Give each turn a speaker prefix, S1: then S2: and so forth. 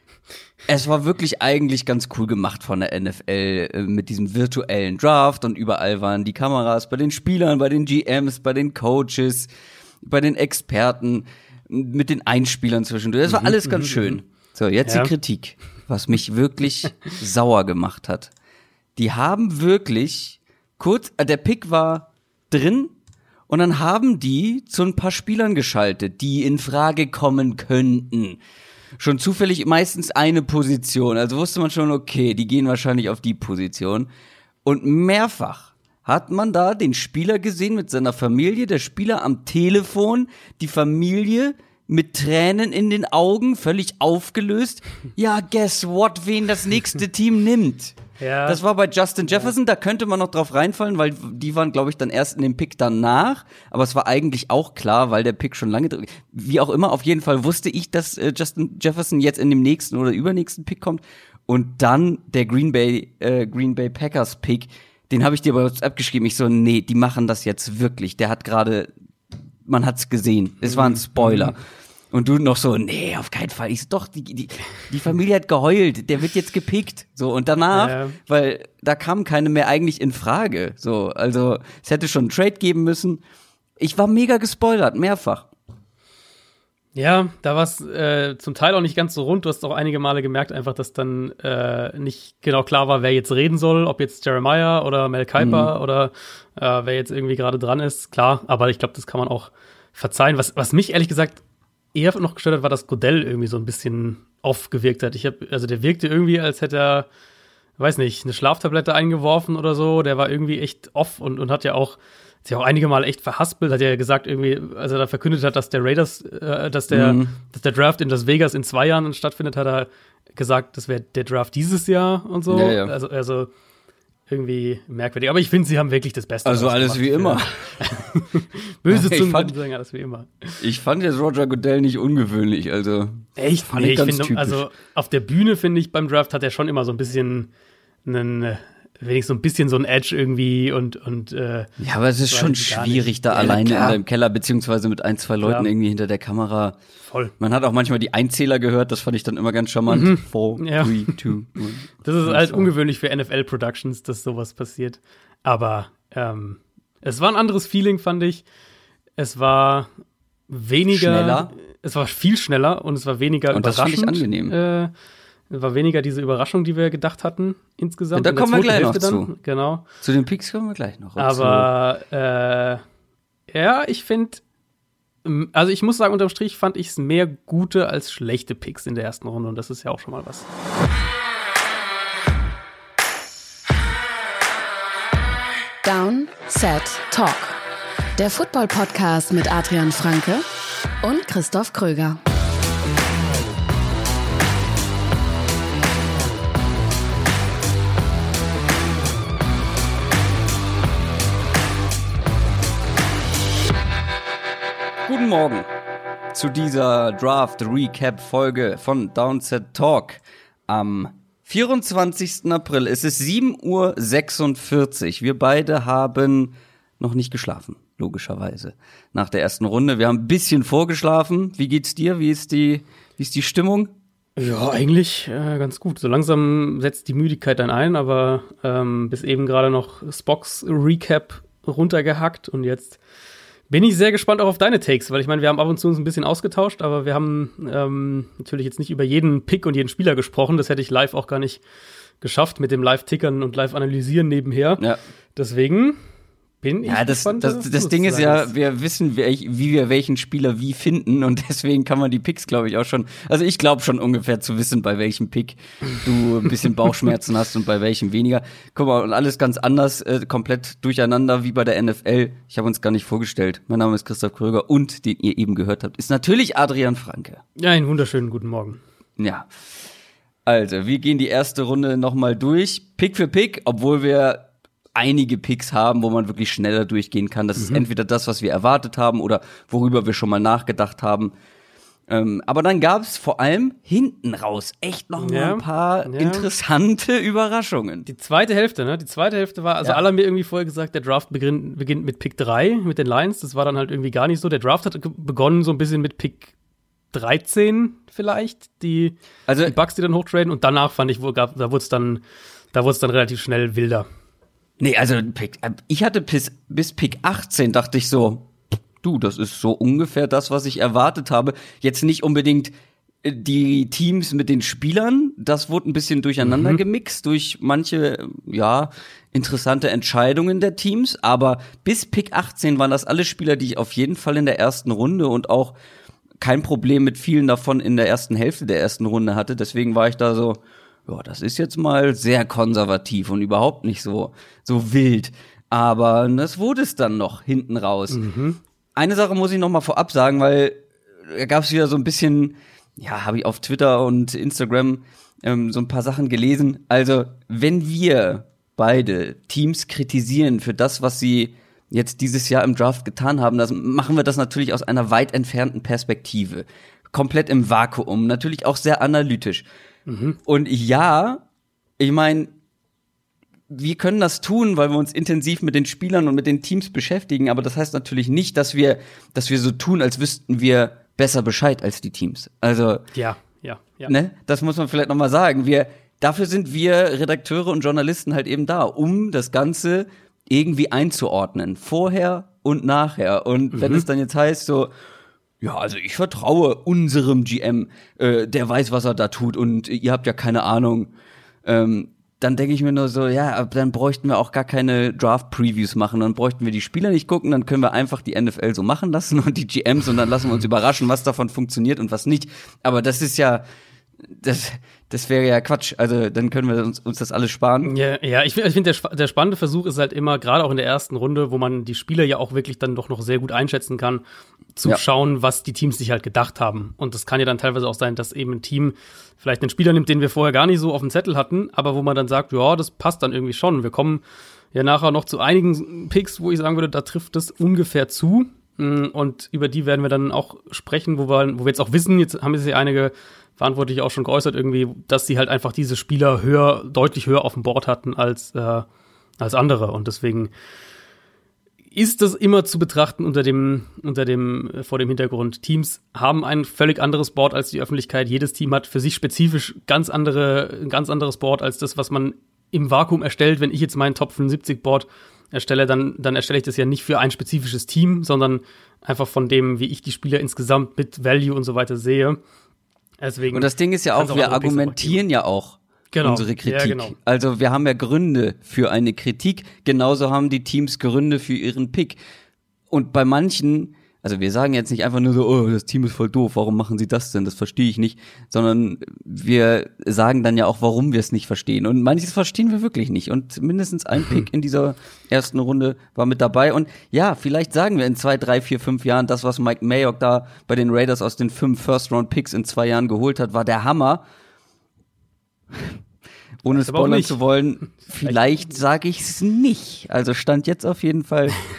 S1: Es war wirklich eigentlich ganz cool gemacht von der NFL äh, mit diesem virtuellen Draft und überall waren die Kameras bei den Spielern, bei den GMs, bei den Coaches, bei den Experten, mit den Einspielern zwischendurch. Das war
S2: Mhm,
S1: alles ganz schön. So, jetzt
S2: Ja.
S1: die Kritik, was mich wirklich sauer gemacht hat. Die haben wirklich kurz, äh, der Pick war drin und dann haben die zu ein paar Spielern geschaltet, die in Frage kommen könnten. Schon zufällig meistens eine Position. Also wusste man schon, okay, die gehen wahrscheinlich auf die Position. Und mehrfach hat man da den Spieler gesehen mit seiner Familie, der Spieler am Telefon, die Familie mit Tränen in den Augen, völlig aufgelöst. Ja, guess what, wen das nächste Team nimmt.
S2: Ja.
S1: Das war bei Justin Jefferson, da könnte man noch drauf reinfallen, weil die waren, glaube ich, dann erst in dem Pick danach. Aber es war eigentlich auch klar, weil der Pick schon lange drin. Wie auch immer, auf jeden Fall wusste ich, dass äh, Justin Jefferson jetzt in dem nächsten oder übernächsten Pick kommt. Und dann der Green Bay, äh, Green Bay Packers Pick, den habe ich dir bei WhatsApp geschrieben. Ich so, nee, die machen das jetzt wirklich. Der hat gerade, man hat's gesehen. Es war ein Spoiler. Und du noch so, nee, auf keinen Fall. Ich so, doch, die, die, die Familie hat geheult, der wird jetzt gepickt. So, und danach,
S2: Ja.
S1: weil da kam keine mehr eigentlich in Frage. So, also es hätte schon einen Trade geben müssen. Ich war mega gespoilert, mehrfach.
S2: Ja, da war es äh, zum Teil auch nicht ganz so rund. Du hast auch einige Male gemerkt, einfach, dass dann äh, nicht genau klar war, wer jetzt reden soll, ob jetzt Jeremiah oder Mel Kiper oder äh, wer jetzt irgendwie gerade dran ist. Klar, aber ich glaube, das kann man auch verzeihen. Was, was mich ehrlich gesagt eher noch gestört hat, war, dass Godell irgendwie so ein bisschen aufgewirkt hat. Ich habe, also der wirkte irgendwie, als hätte er, weiß nicht, eine Schlaftablette eingeworfen oder so. Der war irgendwie echt off und, und hat ja auch hat ja auch einige Mal echt verhaspelt, hat ja gesagt irgendwie, als er da verkündet hat, dass der Raiders, äh, dass der,
S1: Mhm.
S2: dass der Draft in Las Vegas in zwei Jahren stattfindet, hat er gesagt, das wäre der Draft dieses Jahr und so.
S1: Ja, ja.
S2: Also, also irgendwie merkwürdig. Aber ich finde, sie haben wirklich das Beste.
S1: Also alles wie immer.
S2: Böse Zungen
S1: fand-
S2: sagen, alles wie immer.
S1: Ich fand jetzt Roger Goodell nicht ungewöhnlich, also.
S2: Echt?
S1: Fand
S2: Nee,
S1: ich
S2: ich finde,
S1: typisch.
S2: also auf der Bühne finde ich beim Draft hat er schon immer so ein bisschen einen, wenigstens so ein bisschen so ein Edge irgendwie und und äh,
S1: Ja, aber es ist schon schwierig, da
S3: Ja,
S1: alleine
S3: klar.
S1: in deinem Keller, beziehungsweise mit ein, zwei Leuten
S2: Klar.
S1: irgendwie hinter der Kamera.
S2: voll.
S1: Man hat auch manchmal die Einzähler gehört, das fand ich dann immer ganz charmant. Four,
S2: Mhm. Ja.
S1: three, two, one.
S2: Das ist halt ungewöhnlich für NFL Productions, dass sowas passiert. Aber ähm, es war ein anderes Feeling, fand ich. Es war weniger.
S1: Schneller?
S2: Es war viel schneller und es war weniger
S1: Und das fand ich
S2: überraschend.
S1: angenehm.
S2: Äh, war weniger diese Überraschung, die wir gedacht hatten insgesamt.
S1: Ja, da kommen wir gleich noch
S2: Hälfte
S1: zu.
S2: Genau.
S1: Zu den Picks kommen wir gleich noch.
S2: Aber äh, ja, ich finde, also ich muss sagen, unterm Strich fand ich es mehr gute als schlechte Picks in der ersten Runde und das ist ja auch schon mal was.
S4: Down, Set, Talk. Der Football-Podcast mit Adrian Franke und Christoph Kröger.
S1: Guten Morgen zu dieser Draft Recap Folge von Downset Talk. Am 24. April es ist 7.46 Uhr. Wir beide haben noch nicht geschlafen, logischerweise. Nach der ersten Runde. Wir haben ein bisschen vorgeschlafen. Wie geht's dir? Wie ist die, wie ist die Stimmung?
S2: Ja, eigentlich äh, ganz gut. So langsam setzt die Müdigkeit dann ein, aber ähm, bis eben gerade noch Spocks Recap runtergehackt und jetzt bin ich sehr gespannt auch auf deine Takes, weil ich meine, wir haben ab und zu uns ein bisschen ausgetauscht, aber wir haben ähm, natürlich jetzt nicht über jeden Pick und jeden Spieler gesprochen. Das hätte ich live auch gar nicht geschafft mit dem Live-Tickern und Live-Analysieren nebenher.
S1: Ja.
S2: Deswegen bin ich
S1: Ja, das,
S2: gespannt.
S1: das, das
S2: du
S1: Ding ist ja, wir wissen, wie wir welchen Spieler wie finden und deswegen kann man die Picks, glaube ich, auch schon, also ich glaube schon ungefähr zu wissen, bei welchem Pick du ein bisschen Bauchschmerzen hast und bei welchem weniger. Guck mal, und alles ganz anders, äh, komplett durcheinander wie bei der NFL. Ich habe uns gar nicht vorgestellt. Mein Name ist Christoph Kröger und den ihr eben gehört habt, ist natürlich Adrian Franke.
S2: Ja, einen wunderschönen guten Morgen.
S1: Ja. Also, wir gehen die erste Runde nochmal durch, Pick für Pick, obwohl wir einige Picks haben, wo man wirklich schneller durchgehen kann. Das ist entweder das, was wir erwartet haben oder worüber wir schon mal nachgedacht haben. Ähm, aber dann gab es vor allem hinten raus echt noch mal
S2: Ja,
S1: ein paar
S2: ja.
S1: interessante Überraschungen.
S2: Die zweite Hälfte, ne? Die zweite Hälfte war, also
S1: Ja.
S2: alle haben mir irgendwie vorher gesagt, der Draft beginnt, beginnt mit Pick 3, mit den Lions. Das war dann halt irgendwie gar nicht so. Der Draft hat begonnen so ein bisschen mit Pick 13 vielleicht, die,
S1: Also-
S2: die Bugs, die dann hochtraden. Und danach fand ich, wo gab, da wurde es dann, da wurde es dann relativ schnell wilder.
S1: Nee, also Pick, äh, ich hatte bis, bis Pick 18 dachte ich so, du, das ist so ungefähr das, was ich erwartet habe. Jetzt nicht unbedingt äh, die Teams mit den Spielern, das wurde ein bisschen durcheinander gemixt durch manche, ja, interessante Entscheidungen der Teams, aber bis Pick 18 waren das alle Spieler, die ich auf jeden Fall in der ersten Runde und auch kein Problem mit vielen davon in der ersten Hälfte der ersten Runde hatte. Deswegen war ich da so, ja, das ist jetzt mal sehr konservativ und überhaupt nicht so, so wild. Aber das wurde es dann noch hinten raus. Eine Sache muss ich noch mal vorab sagen, weil da gab es wieder so ein bisschen, ja, habe ich auf Twitter und Instagram ähm, so ein paar Sachen gelesen. Also, wenn wir beide Teams kritisieren für das, was sie jetzt dieses Jahr im Draft getan haben, das machen wir das natürlich aus einer weit entfernten Perspektive. Komplett im Vakuum, natürlich auch sehr analytisch. Und ja, ich meine, wir können das tun, weil wir uns intensiv mit den Spielern und mit den Teams beschäftigen, aber das heißt natürlich nicht, dass wir, dass wir so tun, als wüssten wir besser Bescheid als die Teams. Also,
S2: Ja, ja, ja.
S1: ne, das muss man vielleicht noch mal sagen. Wir, dafür sind wir Redakteure und Journalisten halt eben da, um das Ganze irgendwie einzuordnen, vorher und nachher. Und wenn es dann jetzt heißt so, ja, also ich vertraue unserem GM, äh, der weiß, was er da tut und ihr habt ja keine Ahnung. Ähm, dann denke ich mir nur so, ja, dann bräuchten wir auch gar keine Draft-Previews machen, dann bräuchten wir die Spieler nicht gucken, dann können wir einfach die NFL so machen lassen und die GMs und dann lassen wir uns überraschen, was davon funktioniert und was nicht. Aber das ist ja, das, das wäre ja Quatsch. Also dann können wir uns, uns das alles sparen.
S2: Ja, ja ich finde, ich find, der, der spannende Versuch ist halt immer, gerade auch in der ersten Runde, wo man die Spieler ja auch wirklich dann doch noch sehr gut einschätzen kann, zu
S1: Ja.
S2: schauen, was die Teams sich halt gedacht haben. Und das kann ja dann teilweise auch sein, dass eben ein Team vielleicht einen Spieler nimmt, den wir vorher gar nicht so auf dem Zettel hatten, aber wo man dann sagt, ja, das passt dann irgendwie schon. Wir kommen ja nachher noch zu einigen Picks, wo ich sagen würde, da trifft es ungefähr zu. Mm, Und über die werden wir dann auch sprechen, wo wir, wo wir jetzt auch wissen, jetzt haben sich einige Verantwortliche auch schon geäußert, irgendwie, dass sie halt einfach diese Spieler höher, deutlich höher auf dem Board hatten als, äh, als andere. Und deswegen ist das immer zu betrachten unter dem, unter dem, äh, vor dem Hintergrund. Teams haben ein völlig anderes Board als die Öffentlichkeit. Jedes Team hat für sich spezifisch ganz andere, ein ganz anderes Board als das, was man im Vakuum erstellt. Wenn ich jetzt meinen Top 75 Board erstelle, dann, dann erstelle ich das ja nicht für ein spezifisches Team, sondern einfach von dem, wie ich die Spieler insgesamt mit Value und so weiter sehe. Deswegen
S1: Und das Ding ist ja auch, wir argumentieren ja auch
S2: Genau.
S1: unsere Kritik.
S2: Ja, genau.
S1: Also wir haben ja Gründe für eine Kritik, genauso haben die Teams Gründe für ihren Pick. Und bei manchen, also wir sagen jetzt nicht einfach nur so, oh, das Team ist voll doof, warum machen sie das denn? Das verstehe ich nicht, sondern wir sagen dann ja auch, warum wir es nicht verstehen. Und manches verstehen wir wirklich nicht. Und mindestens ein Pick in dieser ersten Runde war mit dabei. Und ja, vielleicht sagen wir in zwei, drei, vier, fünf Jahren, das, was Mike Mayock da bei den Raiders aus den fünf First-Round-Picks in zwei Jahren geholt hat, war der Hammer. Ohne
S2: auch
S1: spoilern zu wollen, vielleicht sage ich es nicht. Also stand jetzt auf jeden Fall